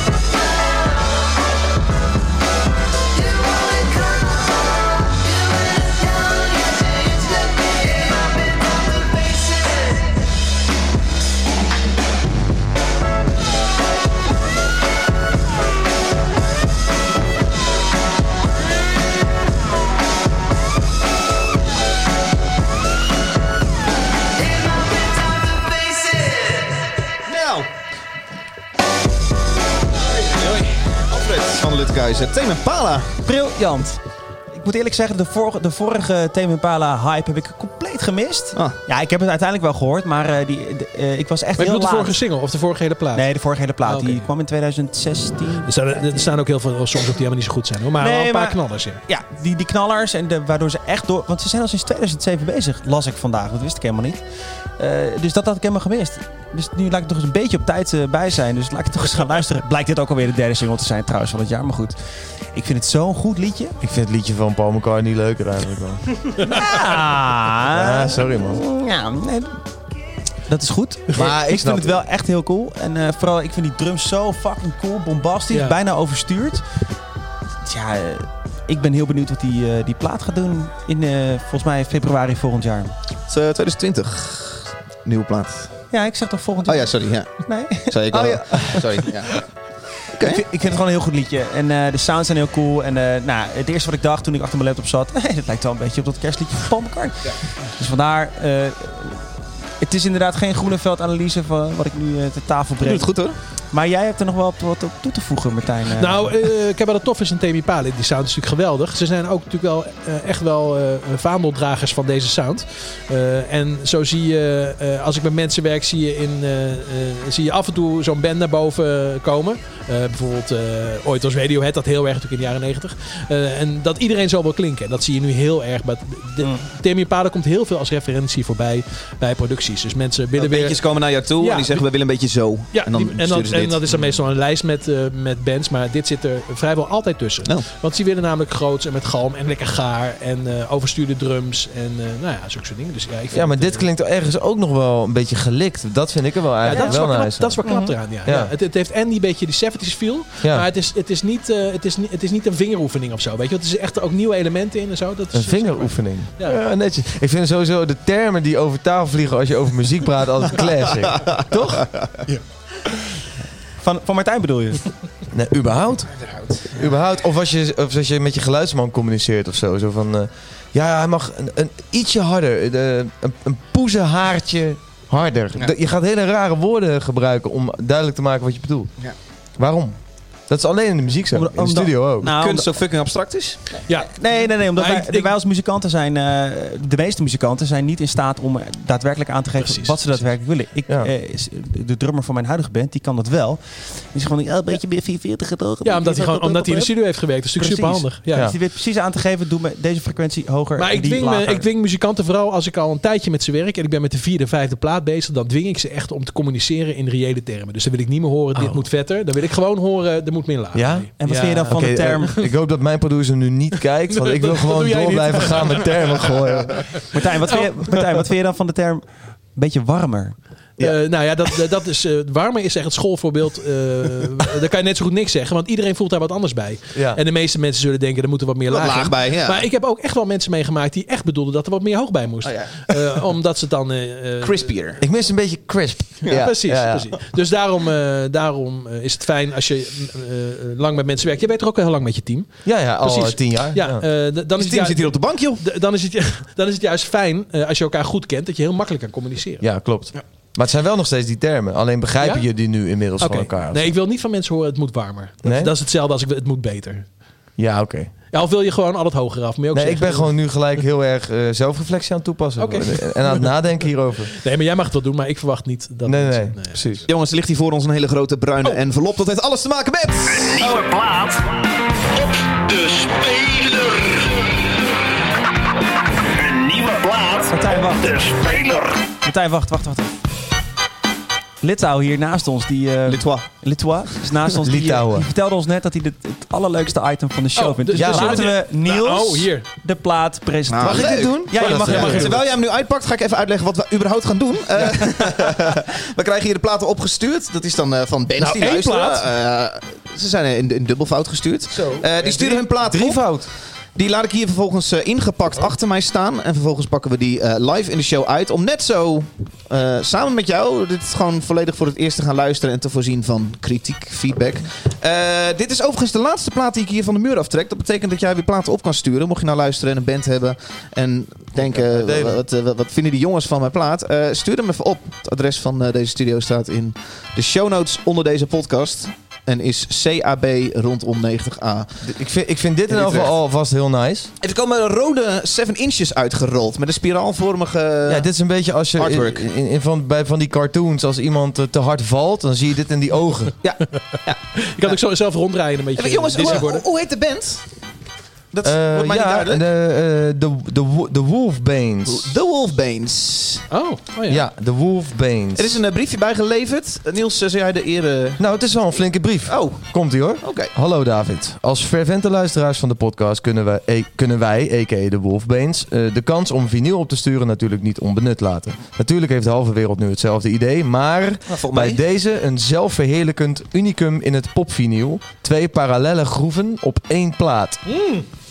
You only come on. You ain't as young as you used to be. It might be time to face it. It might be time to face it. Nou. Hoi. Alfred van Lutkuizen. Tame Impala. Briljant. Ik moet eerlijk zeggen, de vorige, de vorige Tame Impala hype heb ik compleet gemist. Ah. Ja, ik heb het uiteindelijk wel gehoord, maar eh, die, de- eh, ik was echt Maar ik heel bedoel de laat. vorige single of de vorige hele plaat. Nee, de vorige hele plaat. Ah, oké. Dus- Die kwam in 2016. Er staan, er staan ook heel veel songs op die helemaal niet zo goed zijn. Hoor. Maar Nee, wel een paar maar- knallers, ja. Ja, die, die knallers en de, waardoor ze echt door... Want ze zijn al sinds 2007 bezig, las ik vandaag. Dat wist ik helemaal niet. Eh, dus dat had ik helemaal gemist. Dus nu laat ik toch eens een beetje op tijd eh, bij zijn. Dus laat ik toch eens gaan luisteren. Blijkt dit ook alweer de derde single te zijn trouwens van het jaar. Maar goed, ik vind het zo'n goed liedje. Ik vind het liedje van Paul McCartney leuker eigenlijk wel. Ja, Ah, sorry man. ja nee. Dat is goed. Maar Maar ik ik, snap vind het het. wel echt heel cool. En eh, vooral, ik vind die drums zo fucking cool, bombastisch, Ja. bijna overstuurd. Ja, eh, ik ben heel benieuwd wat die, eh, die plaat gaat doen in eh, volgens mij februari volgend jaar. Het is, eh, 2020. Nieuwe plaat. Ja, ik zeg toch volgend Oh jaar? ja, sorry. Ja. Nee? Zei ik al. Oh ja. Sorry. Ja. Ik, vind, ik vind het gewoon een heel goed liedje. En eh, de sounds zijn heel cool. En eh, nou, het eerste wat ik dacht toen ik achter mijn laptop zat... Hey, dat lijkt wel een beetje op dat kerstliedje van Paul McCartney. Dus vandaar... eh, het is inderdaad geen Groeneveld-analyse van wat ik nu eh, ter Je tafel doet breng. het goed hoor. Maar jij hebt er nog wel op- wat op toe te voegen, Martijn. eh. Nou, eh, ik heb wel dat tof is aan Temi Pali. Die sound is natuurlijk geweldig. Ze zijn ook natuurlijk wel eh, echt wel eh, vaandeldragers van deze sound. Eh, en zo zie je, eh, als ik met mensen werk, zie je, in, eh, eh, zie je af en toe zo'n band naar boven komen. Eh, bijvoorbeeld eh, ooit was Radiohead, dat heel erg natuurlijk in de jaren negentig. Eh, en dat iedereen zo wil klinken. En dat zie je nu heel erg. Maar de, Mm. Temi Impala komt heel veel als referentie voorbij bij producties. Dus mensen willen weer... Beentjes komen naar jou toe Ja. en die zeggen we willen een beetje zo. Ja, en dan die- en, dan, sturen ze en dit. dat is dan meestal een lijst met, eh, met bands, maar dit zit er vrijwel altijd tussen. Oh. Nou. Want die willen namelijk groots en met galm en lekker gaar en eh, overstuurde drums en eh, nou ja, zulke soort dingen. Dus, ja, ik vind Ja, maar het, dit eh, klinkt ergens ook nog wel een beetje gelikt. Dat vind ik er wel ja, dat, eigenlijk is wel wel knap, nice. dat is wel knap Mhm. eraan, ja. Ja. Ja, het, het heeft en die beetje die 70s feel, Ja. maar het is, het, is niet, eh, het, is, niet- het is niet een vingeroefening of zo. Weet je, want er zitten echt ook nieuwe elementen in en zo. Dat is, Een vingeroefening. Ja. Ja. netjes. Ik vind sowieso de termen die over tafel vliegen als je over muziek praat altijd classic. Toch? Van, van Martijn bedoel je? Nee, überhaupt. Überhaupt. Of als, je, of als je met je geluidsman communiceert of zo. Zo van, eh, ja, hij mag een, een ietsje harder. eh, een, een poezenhaartje harder. Dat- Je gaat hele rare woorden gebruiken om duidelijk te maken wat je bedoelt. Ja. Waarom? Dat is alleen in de muziek zo. Om- in de omdat- studio ook. Nou, Kunst zo fucking abstract is. Ja, Nee, nee, nee. Omdat Maar wij, ik- ik- wij als muzikanten zijn, eh, de meeste muzikanten zijn niet in staat om eh, daadwerkelijk aan te geven Precies, wat ze daadwerkelijk willen. Ik, Ja. eh, is- de drummer van mijn huidige band, die kan dat wel. Die is gewoon, ja, een beetje meer 440 gedogen. ja omdat, hij gewoon, omdat hij in de studio heeft gewerkt. Dat is natuurlijk Precies. superhandig. Ja. Dus die weet precies aan te geven, doe me deze frequentie hoger Maar en ik die dwing, me- lager. ik dwing muzikanten vooral als ik al een tijdje met ze werk en ik ben met de vierde, vijfde plaat bezig, dan dwing ik ze echt om te communiceren in reële termen. Dus dan wil ik niet meer horen, dit moet vetter. Dan wil ik gewoon horen, er moet meer laag. Ja? En wat Ja. vind je dan van Oké, de term? eh, ik hoop dat mijn producer nu niet kijkt, want ik wil Dat gewoon doe jij door niet. blijven gaan met termen gooien. Martijn, wat vind je, Oh. Martijn, wat vind je dan van de term beetje warmer? Eh, nou ja, dat, dat is, eh warmer is echt het schoolvoorbeeld. eh daar kan je net zo goed niks zeggen, want iedereen voelt daar wat anders bij. Ja. En de meeste mensen zullen denken, er moet er wat meer Wat laag, laag in. bij, ja. Maar ik heb ook echt wel mensen meegemaakt die echt bedoelden dat er wat meer hoog bij moest. Oh ja. Eh, omdat ze het dan... eh, eh, Crispier. Ik mis een beetje crisp. Ja, precies, ja, ja. precies. Dus daarom, eh, daarom eh, is het fijn als je eh, eh, lang met mensen werkt. Je bent er ook al heel lang met je team. Ja, ja, Dus al Precies. eh, tien jaar. Ja, eh, d- dan, is Het het team ju- zit hier op de bank, joh. d- dan, is het, ju- dan is het juist fijn eh, als je elkaar goed kent, dat je heel makkelijk kan communiceren. Ja, klopt. Maar het zijn wel nog steeds die termen. Alleen begrijpen Ja? jullie nu inmiddels Oké. van elkaar. Nee, ik wil niet van mensen horen, het moet warmer. Dat, Nee? dat is hetzelfde als ik wil, het moet beter. Ja, oké. Ja, of wil je gewoon al het hoger af? Moet je ook Nee, ik zeggen. ben gewoon nu gelijk heel erg eh, zelfreflectie aan het toepassen. Oké. En aan het nadenken hierover. Nee, maar jij mag het wel doen, maar ik verwacht niet dat Nee, nee, mensen- nee, precies. Jongens, er ligt hier voor ons een hele grote bruine Oh. envelop. Dat heeft alles te maken met... Nieuwe plaat op de speler. Een nieuwe plaat Martijn, op wacht. de speler. Martijn, wacht, wacht, wacht. Litouw hier naast ons, die... eh, Litois. Litois is naast ons. die, eh, Litouwen. Die vertelde ons net dat hij dit, het allerleukste item van de show Oh, vindt. Dus dus we laten we zullen- Niels Nou, oh, hier. de plaat presenteren. Nou, Mag ik dit leuk. doen? Ja, je mag- je mag- ja. Terwijl jij hem nu uitpakt, ga ik even uitleggen wat we überhaupt gaan doen. Eh, we krijgen hier de platen opgestuurd. Dat is dan eh, van bands Nou, die één luisteren. plaat? Eh, ze zijn in, in dubbelfout gestuurd. Eh, die sturen hun plaat op. Drievoud. Die laat ik hier vervolgens eh, ingepakt achter mij staan. En vervolgens pakken we die eh, live in de show uit. Om net zo eh, samen met jou dit gewoon volledig voor het eerst te gaan luisteren. En te voorzien van kritiek, feedback. Eh, dit is overigens de laatste plaat die ik hier van de muur aftrek. Dat betekent dat jij weer platen op kan sturen. Mocht je nou luisteren en een band hebben. En denken, delen. wat, eh, wat, wat vinden die jongens van mijn plaat? Eh, stuur hem even op. Het adres van eh, deze studio staat in de show notes onder deze podcast. En is CAB rondom 90A. Ik vind, ik vind dit in ieder In geval Utrecht. alvast heel nice. En er komen rode 7 inches uitgerold met een spiraalvormige. ja, dit is een beetje als je in, artwork. in- in van, bij van die cartoons, als iemand eh, te hard valt, dan zie je dit in die ogen. Je kan ook zo zelf rondrijden een beetje. Eh, jongens, Disney hoe, worden. hoe- hoe heet de band? Dat Eh, wordt mij niet ja, de, duidelijk. eh, de, de, wo- de Wolfbanes. The Wolfbanes. Oh, oh ja. Ja, de Wolfbanes. Er is een eh, briefje bijgeleverd. Eh, Niels, eh, zou jij de eer... eh, Nou, het is wel een flinke brief. Oh, oké. Komt ie hoor. Hallo David. Als fervente luisteraars van de podcast kunnen wij, e- kunnen wij a.k.a. de Wolfbanes, eh, de kans om vinyl op te sturen natuurlijk niet onbenut laten. Natuurlijk heeft de halve wereld nu hetzelfde idee, maar Nou, volgens bij mij. deze een zelfverheerlijkend unicum in het popvinyl. Twee parallele groeven op één plaat.